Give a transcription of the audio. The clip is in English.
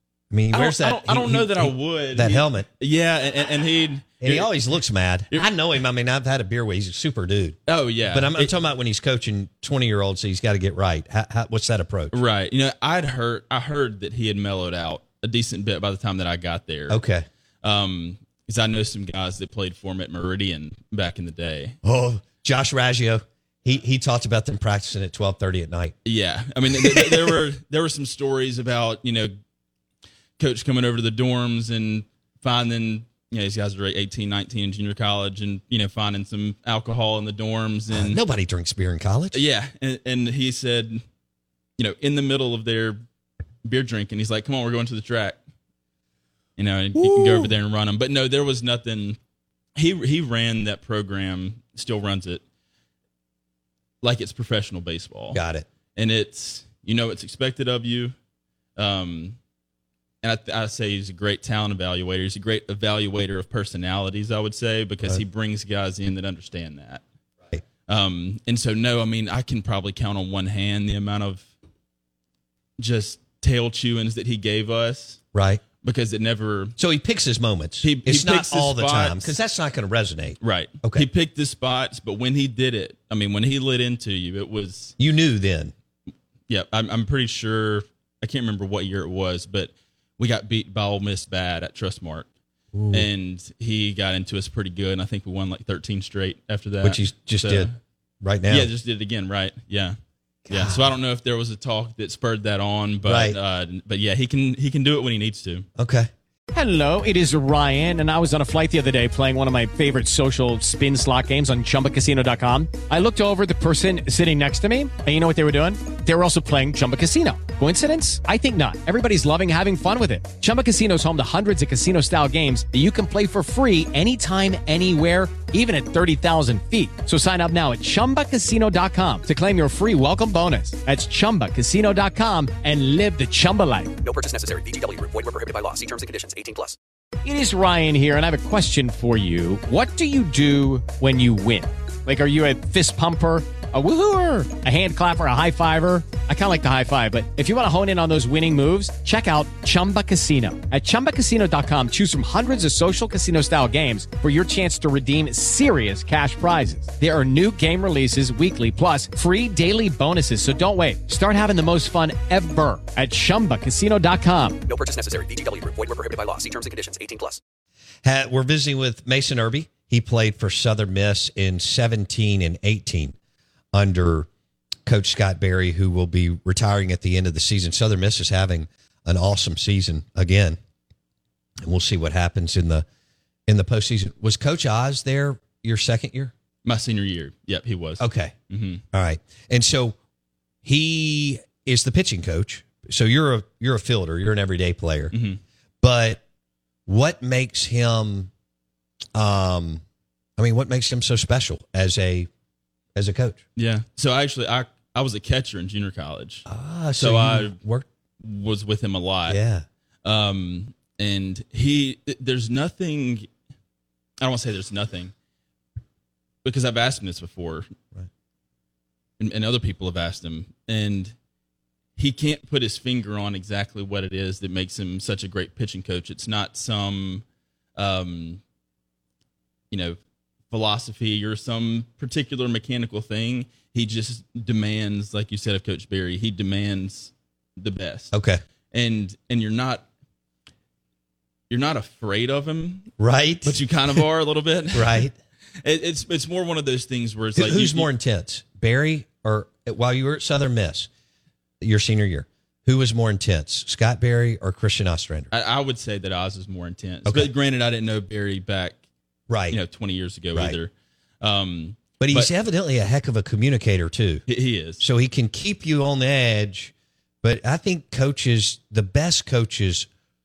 I mean, I don't- where's I that? don't- I don't know that I would. That He- helmet. Yeah, and, and, and he'd. And he always looks mad. it- I know him. I mean, I've had a beer with. He's a super dude. Oh yeah. But I'm, I'm It- talking about when he's coaching 20 year olds, so he's got to get right. How, how, what's that approach? right. You know, I'd heard. I heard that he had mellowed out a decent bit by the time that I got there. Okay. Um, because I know some guys that played for him at Meridian back in the day. Oh, Josh Raggio. He he talked about them practicing at 12:30 at night. Yeah, I mean, th- th- there were there were some stories about you know, coach coming over to the dorms and finding you know these guys are 18, 19 in junior college, and you know finding some alcohol in the dorms Uh, and nobody drinks beer in college. yeah, and, and he said, you know, in the middle of their beer drinking, he's like, "Come on, we're going to the track," you know, and you can go over there and run them. But no, there was nothing. He he ran that program, still runs it, like it's professional baseball Got it. and it's You know what's expected of you. Um, and I, I say he's a great talent evaluator. He's a great evaluator of personalities, I would say, because Right. he brings guys in that understand that. Right. Um, and so, no, I mean, I can probably count on one hand the amount of just tail chewings that he gave us. Right. Because it never. So he picks his moments. He, It's he not picks his all the time spots. because that's not going to resonate. Right. Okay. He picked his spots, but when he did it, I mean, when he lit into you, it was. You knew then. Yeah, I'm, I'm pretty sure. I can't remember what year it was, but we got beat by Ole Miss bad at Trustmark, Ooh. and he got into us pretty good. And I think we won like 13 straight after that, Which he just did right now. Yeah, just did it again. Right. Yeah. Yeah. So I don't know if there was a talk that spurred that on, but Right. uh, but yeah, he can he can do it when he needs to. Okay. Hello, it is Ryan, and I was on a flight the other day playing one of my favorite social spin slot games on chumbacasino.com. I looked over at the person sitting next to me, and you know what they were doing? They were also playing Chumba Casino. Coincidence? I think not. Everybody's loving having fun with it. Chumba Casino is home to hundreds of casino style games that you can play for free anytime, anywhere even at 30,000 feet. So sign up now at ChumbaCasino.com to claim your free welcome bonus. That's ChumbaCasino.com and live the Chumba life. No purchase necessary. VGW Group. Void were prohibited by law. See terms and conditions. 18 plus. It is Ryan here, and I have a question for you. What do you do when you win? Like, are you a fist pumper? A woohooer, a hand clapper, a high fiver. I kind of like the high five, but if you want to hone in on those winning moves, check out Chumba Casino. At chumbacasino.com, choose from hundreds of social casino style games for your chance to redeem serious cash prizes. There are new game releases weekly, plus free daily bonuses. So don't wait. Start having the most fun ever at chumbacasino.com. No purchase necessary. VGW Group. Void were prohibited by law. See terms and conditions. 18 plus. Ha- we're visiting with Mason Irby. He played for Southern Miss in 17 and 18 under Coach Scott Barry, who will be retiring at the end of the season. Southern Miss is having an awesome season again, and we'll see what happens in the in the postseason. Was Coach Oz there your second year? My senior year, yep, he was. Okay, hmm all right. And so he is the pitching coach. So you're a you're a fielder. You're an everyday player hmm but what makes him um i mean what makes him so special as a as a coach Yeah. So actually, I I was a catcher in junior college. ah so you I- worked was with him a lot. yeah Um, and he, th- there's nothing, I don't want to say there's nothing because I've asked him this before. Right. And, and other people have asked him. And he can't put his finger on exactly what it is that makes him such a great pitching coach. It's not some, um, you know, philosophy or some particular mechanical thing. He just demands, like you said of Coach Barry, he demands the best okay and and you're not you're not afraid of him, right but you kind of are a little bit. right It, it's it's more one of those things where it's Who- like who's you- more intense barry or while you were at southern miss your senior year who was more intense scott barry or christian ostrander I, I would say that Oz is more intense. Okay. But granted, I didn't know Barry back right you know 20 years ago Right. either. Um, but he's but- evidently a heck of a communicator too he, he is. so he can keep you on the edge. But I think coaches, the best coaches,